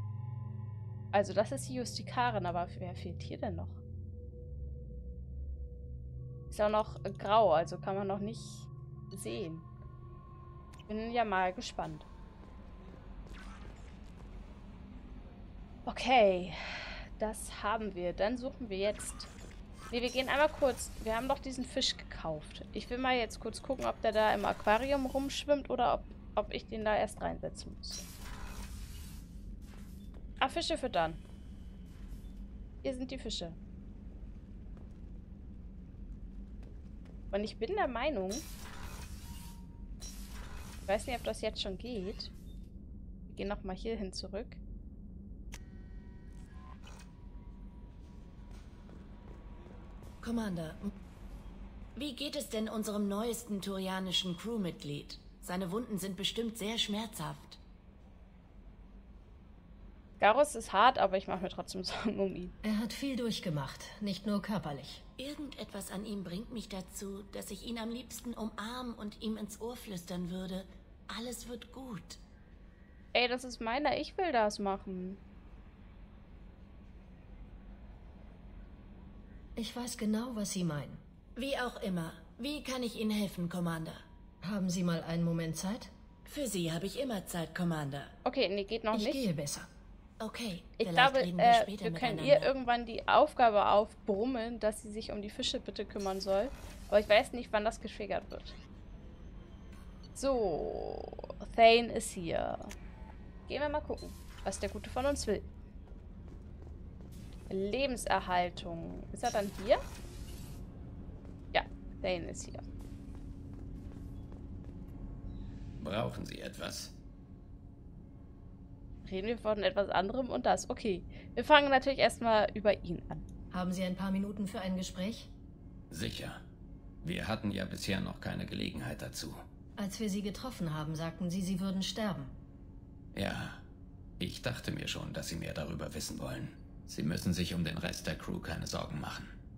Also das ist die Justikarin, aber wer fehlt hier denn noch? Ist ja noch grau, also kann man noch nicht sehen. Bin ja mal gespannt. Okay, das haben wir. Dann suchen wir jetzt... Ne, wir gehen einmal kurz... Wir haben doch diesen Fisch gekauft. Ich will mal jetzt kurz gucken, ob der da im Aquarium rumschwimmt oder ob, ob ich den da erst reinsetzen muss. Ah, Fische füttern. Hier sind die Fische. Und ich bin der Meinung... Ich weiß nicht, ob das jetzt schon geht. Wir gehen nochmal hier hin zurück. Commander, wie geht es denn unserem neuesten turianischen Crewmitglied? Seine Wunden sind bestimmt sehr schmerzhaft. Garus ist hart, aber ich mache mir trotzdem Sorgen um ihn. Er hat viel durchgemacht, nicht nur körperlich. Irgendetwas an ihm bringt mich dazu, dass ich ihn am liebsten umarmen und ihm ins Ohr flüstern würde. Alles wird gut. Ey, das ist meiner. Ich will das machen. Ich weiß genau, was Sie meinen. Wie auch immer. Wie kann ich Ihnen helfen, Commander? Haben Sie mal einen Moment Zeit? Für Sie habe ich immer Zeit, Commander. Okay, nee, geht noch ich nicht. gehe besser. Okay, Ich glaube, reden wir äh, später wir können ihr irgendwann die Aufgabe aufbrummeln, dass sie sich um die Fische bitte kümmern soll. Aber ich weiß nicht, wann das getriggert wird. So, Thane ist hier. Gehen wir mal gucken, was der Gute von uns will. Lebenserhaltung. Ist er dann hier? Ja, Thane ist hier. Brauchen Sie etwas? Reden wir von etwas anderem und das. Okay, wir fangen natürlich erstmal über ihn an. Haben Sie ein paar Minuten für ein Gespräch? Sicher. Wir hatten ja bisher noch keine Gelegenheit dazu. Als wir Sie getroffen haben, sagten Sie, Sie würden sterben. Ja, ich dachte mir schon, dass Sie mehr darüber wissen wollen. Sie müssen sich um den Rest der Crew keine Sorgen machen.